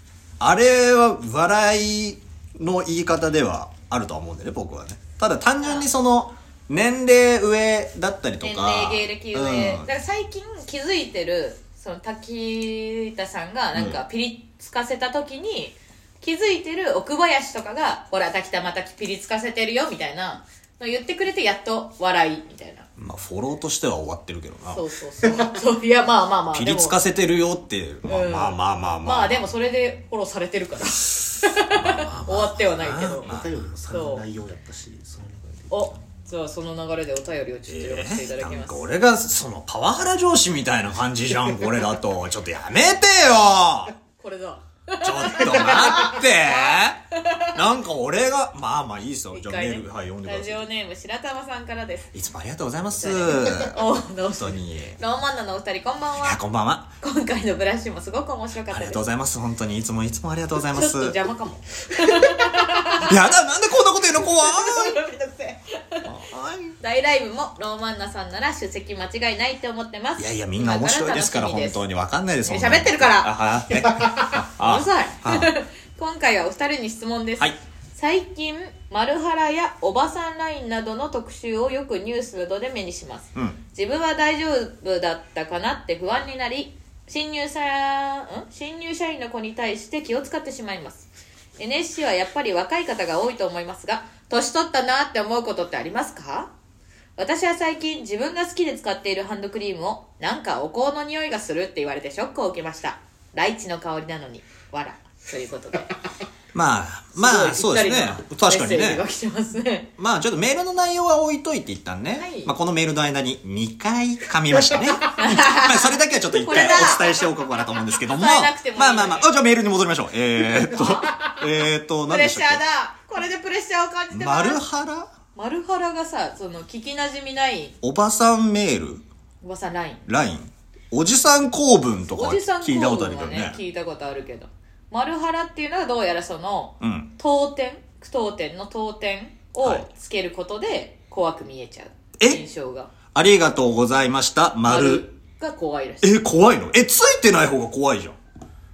あれは笑いの言い方ではあるとは思うんだよね僕はねただ単純にその年齢上だったりと年か齢芸歴上、うんだから最近気づいてるその滝田さんがなんかピリつかせた時に気づいてる奥林とかが「ほら滝田またピリつかせてるよ」みたいなの言ってくれてやっと笑いみたいなまあ、フォローとしては終わってるけどな。そうそうそう そういやまあまあまあピリつかせてるよって、まあうんまあまあまあまでもまああでもそれでフォローされてるから終わってはないけどお便りもそそうの内容やったしそのおじゃあその流れでお便りをちょっと読えませていただーきなまんかす、俺がそのパワハラ上司みたいな感じじゃん、これだと。ちょっとやめてよこれだちょっと待ってなんか俺が、まあまあいいですよ。じゃあメール、はい、読んでくラだジさオネーム白玉さんからですい。いつもありがとうございます。お本どうし当に。いローマンナのお二人こんばんや、はこんばんは。今回のブラッシュもすごく面白かっあ たりがですとうございます。本当に。いつもいつもありがとうございまちょっす。とやだ、邪魔かもなんでこんなこと言うの 怖い。めんどくせえ大ライブもローマンナさんなら出席間違いないって思ってますいやいや、みんな面白いですから、本当にに。わかんないです、いやそんなの喋ってるからあはいうる あさいあ今回はお二人に質問です、はい最近マルハラやおばさんラインなどの特集をよくニュースなどで目にします、うん。自分は大丈夫だったかなって不安になり新入社ん新入社員の子に対して気を使ってしまいます NSC はやっぱり若い方が多いと思いますが年取ったなって思うことってありますか私は最近自分が好きで使っているハンドクリームをなんかお香の匂いがするって言われてショックを受けましたライチの香りなのにわらということでまあ、まあ、すごそういでぴすね確ったりな。かにメッセージねが。来てますねまあ、ちょっとメールの内容は置いといて一旦ね。はいまあ、このメールの間に2回噛みま したね。まあ、それだけはちょっと一これ回だお伝えしておこうかなと思うんですけども。伝えなくてもいいまあまあまあ、あじゃあメールに戻りましょう。えー、っと、 えー、っと、プ何レッでしシたャっーだこれでプレッシャーを感じけてまマすルハラマルハラがさその聞きなじみないおばさんメールおばさんライン ?LINE? おじさん公文とかおじさん聞いたことある公けど文はね。聞いたことあるけどマルハラっていうのはどうやらそのうん。当店句当店の当店をはいつけることで怖く見えちゃうえ印象がありがとうございました、丸。が怖いらしえ、怖いのえ、ついてない方が怖いじゃん。